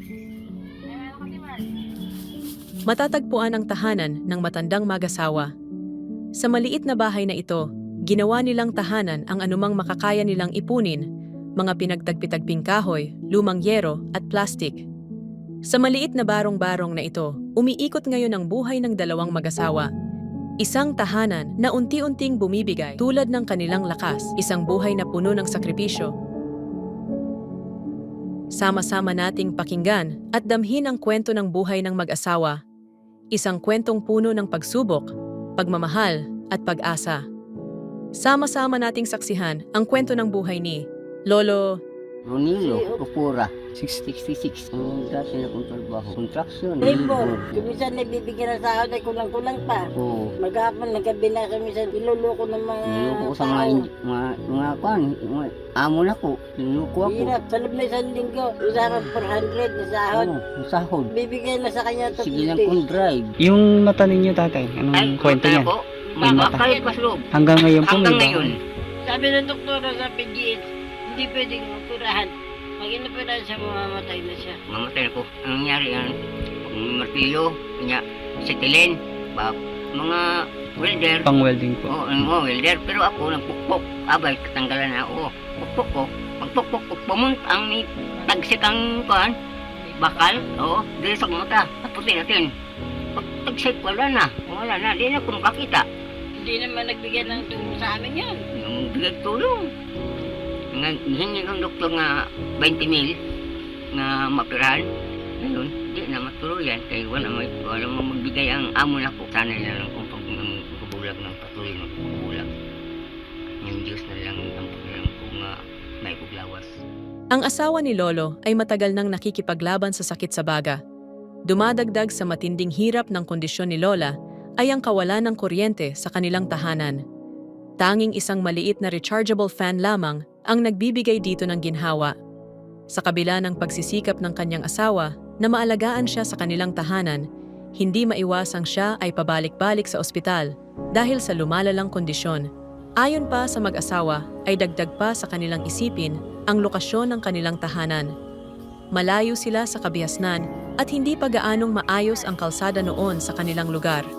Matatagpuan ang tahanan ng matandang mag-asawa. Sa maliit na bahay na ito, ginawa nilang tahanan ang anumang makakaya nilang ipunin, mga pinagtagpitagping kahoy, lumang yero at plastik. Sa maliit na barong-barong na ito, umiikot ngayon ang buhay ng dalawang mag-asawa. Isang tahanan na unti-unting bumibigay tulad ng kanilang lakas, isang buhay na puno ng sakripisyo. Sama-sama nating pakinggan at damhin ang kwento ng buhay ng mag-asawa. Isang kwentong puno ng pagsubok, pagmamahal at pag-asa. Sama-sama nating saksihan ang kwento ng buhay ni Lolo Ronillo, Kupura, 66. Ang dati na kong trabaho, construction. Rainbow, kumisan nabibigyan ng sahod ay kulang-kulang pa. Oo. Maghapon, nagkabila kami sa iluloko ng mga Niloko ko sa mga, tao. mga, mga kwan, mga amo na ko. Niloko ako. Hirap, sa loob na isang linggo, usapan 400 na sahod. Oo, ang sahod. Bibigyan na sa kanya to Sige lang kong drive. Yung mata ninyo, tatay, anong kwento niya? May mata. kahit pa loob. Hanggang ngayon po, Hanggang ngayon. Sabi ng doktora sa PGH, hindi pwedeng operahan. Pag inoperahan siya, mamamatay na siya. Mamatay ko. Ang nangyari yan, kung martilyo, kanya, setilin, ba, mga welder. pang welding po. Oo, ano mo, welder. Pero ako, nagpukpok. Abay, katanggalan na ako. Pukpok ko. Pagpukpok ko, pumunta ang may tagsik ang kuhan. Bakal, oo, dito sa mata. Taputin natin. Pag tagsik, wala na. Wala na, di na ako makakita. Hindi naman nagbigyan ng tulong sa amin yan. Yung bigay tulong. Hingi ng doktor nga 20 mil nga mapirahan. Ngayon, di na matuluyan. Kaya wala, may, wala mo magbigay ang amo na ko. Sana na lang kung pag kubulag ng patuloy ng kubulag. Yung Diyos na lang ang pagkalang ko nga may puglawas. Ang asawa ni Lolo ay matagal nang nakikipaglaban sa sakit sa baga. Dumadagdag sa matinding hirap ng kondisyon ni Lola ay ang kawalan ng kuryente sa kanilang tahanan. Tanging isang maliit na rechargeable fan lamang ang nagbibigay dito ng ginhawa. Sa kabila ng pagsisikap ng kanyang asawa na maalagaan siya sa kanilang tahanan, hindi maiwasang siya ay pabalik-balik sa ospital dahil sa lumalalang kondisyon. Ayon pa sa mag-asawa ay dagdag pa sa kanilang isipin ang lokasyon ng kanilang tahanan. Malayo sila sa kabihasnan at hindi pa gaanong maayos ang kalsada noon sa kanilang lugar.